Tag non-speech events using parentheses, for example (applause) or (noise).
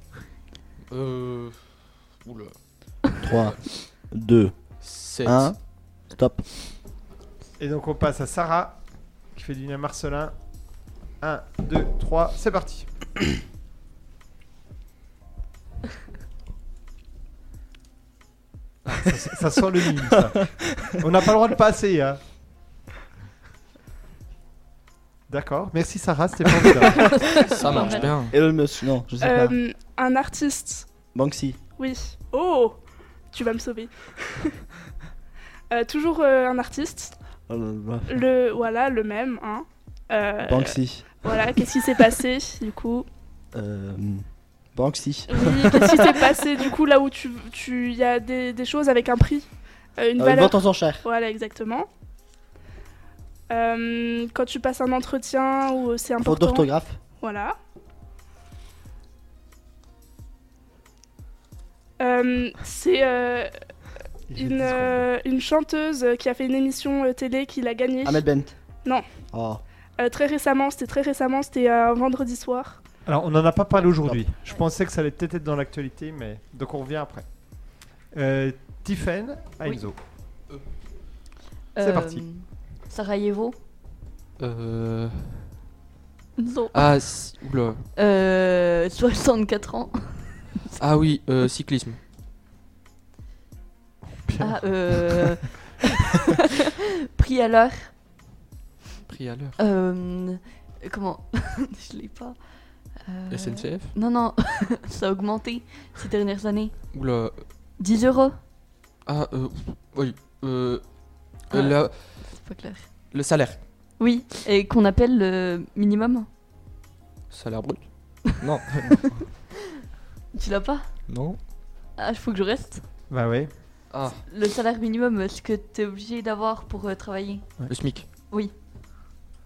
Euh. Oula. 3, 2, 7. Un. stop. Et donc on passe à Sarah qui fait deviner à Marcelin. 1, 2, 3, c'est parti. Ah, ça, ça sent le mime, ça. On n'a pas le droit de passer. Hein. D'accord, merci Sarah, c'était formidable. Ça marche bien. Elon Musk, non, je sais pas. Euh, un artiste. Banksy. Oui. Oh Tu vas me sauver. (laughs) Euh, toujours euh, un artiste. Oh là là. Le, voilà, le même, hein. Euh, Banksy. Voilà, qu'est-ce qui s'est passé, du coup Euh, Banksy. Oui, qu'est-ce qui s'est passé, du coup, là où tu... Il tu, il y a des, des choses avec un prix, euh, une Euh, valeur. vente aux enchères. Voilà, exactement. Euh, quand tu passes un entretien ou c'est Faute important. d'orthographe. Voilà. Euh, c'est euh, Il (laughs) une, est euh, une chanteuse qui a fait une émission euh, télé qui l'a gagnée Ahmed Bent. Non. Oh. Euh, très récemment. C'était très récemment, c'était euh, un vendredi soir. Alors, on n'en a pas parlé aujourd'hui. Je pensais que ça allait peut-être être dans l'actualité, mais donc on revient après. Euh, Tiffen, Oui. Enzo. C'est parti. Sarajevo Euh. Non. Ah, si- oula. Euh, 64 ans. Ah oui, euh, cyclisme. Ah, euh... (laughs) Prix à l'heure. Pris à l'heure. Euh, Comment (laughs) Je l'ai pas. Euh, SNCF. Non, non, (laughs) ça a augmenté ces dernières années. Oula. 10 euros Ah, euh. Oui. Euh. Ah. la- C'est pas clair. le salaire. Oui, et qu'on appelle le minimum. Salaire brut Non. Tu l'as pas non. Ah, il faut que je reste. Bah ouais. Ah, Le salaire minimum, euh, ce que t'es obligé d'avoir pour euh, travailler. le SMIC.